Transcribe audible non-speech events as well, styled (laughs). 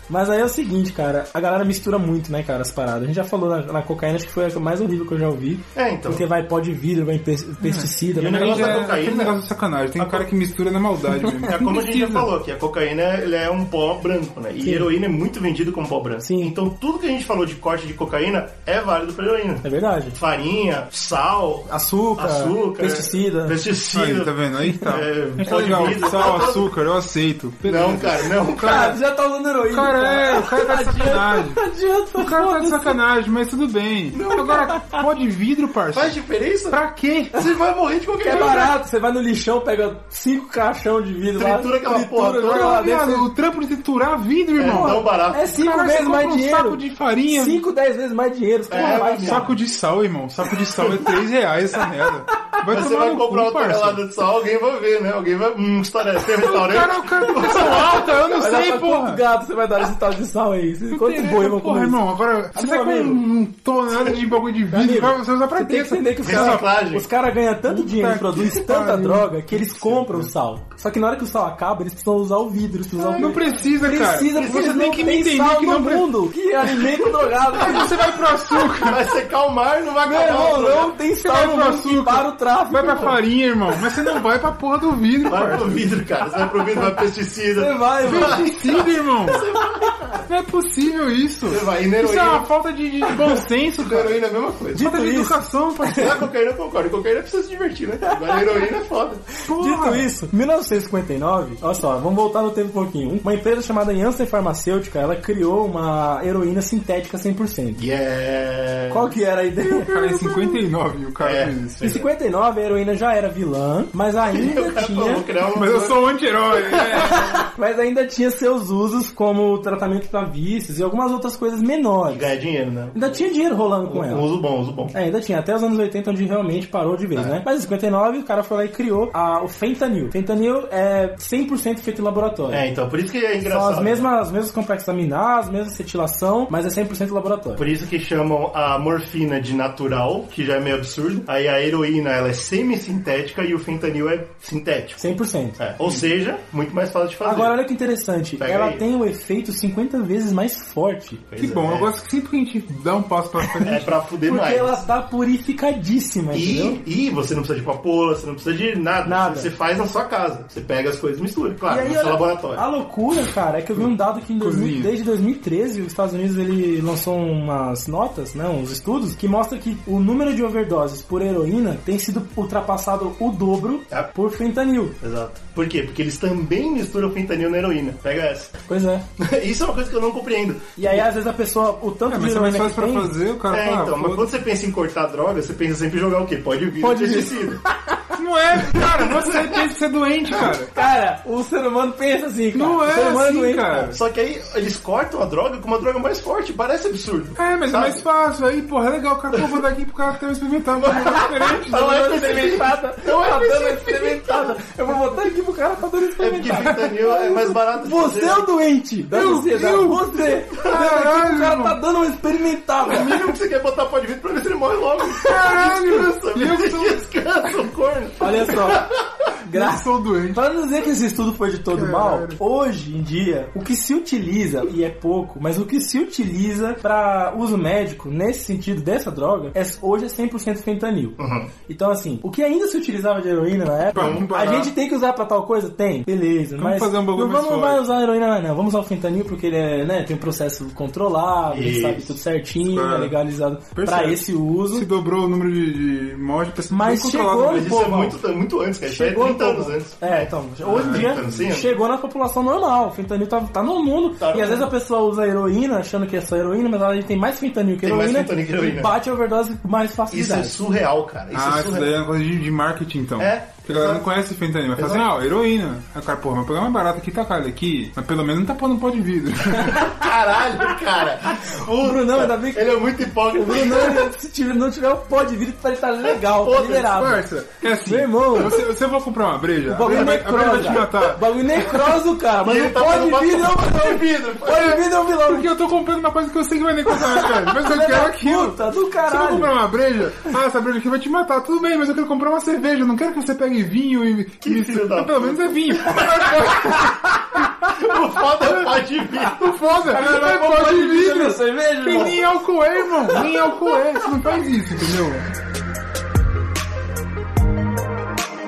Mas aí é o seguinte, cara, a galera mistura muito, né, cara, as paradas. A gente já falou na, na cocaína, acho que foi a mais horrível que eu já ouvi. É, então. Porque vai pó de vidro, vai pes- pesticida, E o vai- negócio Mas da é cocaína- aquele negócio de sacanagem. Tem um cara que mistura na maldade mesmo. (laughs) É como a gente já Precisa. falou, que a cocaína ele é um pó branco, né? E heroína é muito vendido como pó branco. Sim. Então tudo que a gente falou de corte de cocaína é válido pra heroína. É verdade. Farinha, sal, Açúcar, açúcar, pesticida. pesticida. Aí, tá vendo? Aí tá. É, tá pode legal. vir. Sal, açúcar, eu aceito. Não, cara, não, Cara, cara. já tá usando heroína. Cara, é, o cara tá de sacanagem. Não adianta, O cara tá de sacanagem, mas tudo bem. Agora, pó de vidro, Faz parça. diferença? Pra quê? Você vai morrer de É qualquer né? maneira. barato, você vai no lixão, pega cinco caixão de vidro né? lá. É Tritura é aquela porra tritura, joga toda, lá Viado, dentro. O trampo de triturar vidro, É irmão. tão barato. É cinco Cara, vezes você mais compra um dinheiro. saco de farinha. Cinco, dez vezes mais dinheiro. Você É, vai, meu. Saco de sal, irmão. Saco de sal é 3 reais essa merda. Vai Mas você tomar vai no comprar cu, uma parça. tonelada de sal, alguém vai ver, né? Alguém vai. Hum, que história é essa? Tem O restaurante? cara, o cara tá com alta, eu não vai dar pra sei, quanto porra. gato você vai dar esse tal de sal aí? Quantos boi Porra, vão comer? isso? irmão, agora você Meu tá com amigo. um tonelada de bagulho de vidro, Amigo, cara, você usa pra Você tem quê? que entender que os Reciclagem. caras cara ganham tanto Puta dinheiro que e produzem tanta pariu. é droga que eles compram o sal. Só que na hora que o sal acaba, eles precisam usar o vidro. Eles precisam usar o Não vidro. precisa, cara. Precisa, porque você eles tem não que me têm entender sal que no não precisa. mundo. Que alimento drogado. (laughs) Você vai pro (laughs) açúcar, Vai secar o mar, não vai Meu acabar. irmão, o programa. não tem você sal vai Tá no pro mundo que açúcar, para o tráfico. vai pra pô. farinha, irmão, mas você não vai pra porra do vidro, Vai parça. pro vidro, cara. Você vai pro vidro, vai pro pesticida. Você vai, mano. Pesticida, irmão. Não é possível isso. Você vai. E na Isso é uma heroína, falta de, de bom senso, na cara. heroína é a mesma coisa. Falta de Dito isso- educação, parceiro. Na cocaína eu concordo. Cocaína precisa se divertir, né? Agora a heroína é foda. Dito isso, 1959, olha só, vamos voltar no tempo um pouquinho. Uma empresa chamada Janssen Farmacêutica, ela criou uma heroína sintética 100%. Yeah. Qual que era a ideia? Cara, é 59 o cara É. fez isso. Em 59 a heroína já era vilã, mas ainda (laughs) O cara tá né? falou, tinha, criar uma. Mas eu sou um anti-herói. É. mas ainda tinha seus usos como tratamento para vícios e algumas outras coisas menores. Ganhar dinheiro, né? Um Ainda tinha dinheiro rolando com ela. Uso bom, uso bom. É, ainda tinha, até os anos 80, onde realmente parou de É. vez, né? Mas em 59, o cara foi lá e criou a- o fentanil. Fentanil é 100% feito em laboratório. É, então, por isso que é São engraçado. as mesmas, os mesmos complexos aminás, mesma acetilação, mas é 100% laboratório. Por isso que chamam a morfina de natural, que já é meio absurdo. Aí a heroína, ela é semissintética e o fentanil é sintético. 100%. É. Ou seja, muito mais fácil de fazer. Agora, olha que interessante. Pega ela aí. tem um efeito 50 vezes mais forte. Pois Que é. bom, eu gosto que sempre que a gente dá um passo pra frente, É pra fuder né, Porque mais. ela tá purificadíssima, entendeu? E, e você não precisa de papoula, você não precisa de nada. Nada. Você faz na sua casa. Você pega as coisas e mistura, claro, E aí, no seu olha, laboratório. A loucura, cara, é que eu vi um dado que em 2000 Cozinha. desde 2013 os Estados Unidos ele lançou umas notas, né, uns estudos, que mostra que o número de overdoses por heroína tem sido ultrapassado o dobro É. por fentanil. Exato. Por quê? Porque eles também misturam fentanil na heroína. Pega essa. (laughs) Pois é. Isso é uma coisa que eu não compreendo. E aí, às vezes, a pessoa, o tanto é, de mas é mais heroína fácil que pra tem, fazer, o cara É, fala, então, ah, mas quando você pensa em cortar droga, você pensa sempre em jogar o quê? Pode vir um Pode vir. (laughs) pesticida. foda-se. Não é, cara, você tem que ser doente, cara. Cara, o ser humano pensa assim, cara. Não o ser é humano assim, doente, cara. Só que aí eles cortam a droga com uma droga mais forte. Parece absurdo. É, mas é Sabe? mais fácil. Aí, porra, é legal, cara, pô, vou daqui pro cara ter um experimentado, um negócio diferente. Não é Tá dando específico. experimentada. Não é tá dando específico. experimentada. Eu vou botar aqui pro cara, tá dando É porque experimentada. fentanil é mais barato. de Você é fazer. o doente da Eu- sociedade. eu- Você. Caralho, o cara tá irmão. dando uma experimentada. O mínimo que você quer botar pó de vidro pra ver se ele morre logo. Caralho. Descansa, (laughs) E eu que sou- descansa, o corno. Olha só. Eu (laughs) Graças sou doente. Pra não dizer que esse estudo foi de todo mal, Caralho. hoje em dia, o que se utiliza, e é pouco, mas o que se utiliza pra uso médico, nesse sentido dessa droga, é, hoje é 100% fentanil. Uhum. Então, assim, o que ainda se utilizava de heroína na época, Pra comparar. a gente tem que usar pra tal coisa? Tem. Beleza, Vamos mas fazer um bagulho não mais vamos forte. mais usar a heroína mais não. Vamos usar o fentanil porque ele é, né, tem um processo controlado, ele Isso. sabe tudo certinho, Claro. é legalizado pra Percebe. esse uso. Se dobrou o número de, de mortes, parece que Mas tudo controlado, chegou- Mas isso Pô, é muito, muito antes, cara. Isso é 30 no- anos antes. É, então, hoje em 30 dia anos, sim. chegou na população normal. O fentanil tá, tá no mundo. Tá e no às vezes mundo. a pessoa usa heroína, achando que é só heroína, mas ela tem mais fentanil que Tem mais heroína. fentanil que heroína. E bate a overdose com mais Isso é facilidade. surreal, cara. Isso Ah, é isso daí surreal. é uma coisa de, de marketing, então. É, Porque a galera não exato. conhece fentanil. Vai falar assim, ah, heroína. Aí o cara, porra, mas pegar mais barato aqui, tacar ele aqui. Mas pelo menos não tá pondo um pó de vidro. (laughs) Caralho, cara. (laughs) o Brunão, ainda bem que Ele é muito o hipócrita. Brunão, ele- se tiver, não tiver o pó de vidro, ele tá legal, tá Foda-se, liberado. Parça, é assim. Meu irmão. Você, você vai comprar uma breja? O A breja bagulho é vai, a breja vai te necrosa. matar. O bagulho necrosa, o cara. E Mas ele o tá pó de fazendo uma- vidro é um Pó de vidro. Pó de vidro é um vilão. Porque eu tô comprando uma coisa que eu sei que vai necrosar, minha pele. Mas eu Filha quero da aquilo. puta, do Você vai caralho. comprar uma breja? Ah, essa breja aqui vai te matar. Tudo bem, mas eu quero comprar uma cerveja. Eu não quero que você pegue vinho e... Que filho da Pelo menos é vinho. O foda é o pó de vidro. Não foda. vai É comprar pó de vidro. cerveja, Tem irmão? nem álcool, é, irmão. Nem álcool é. Você não faz isso, entendeu?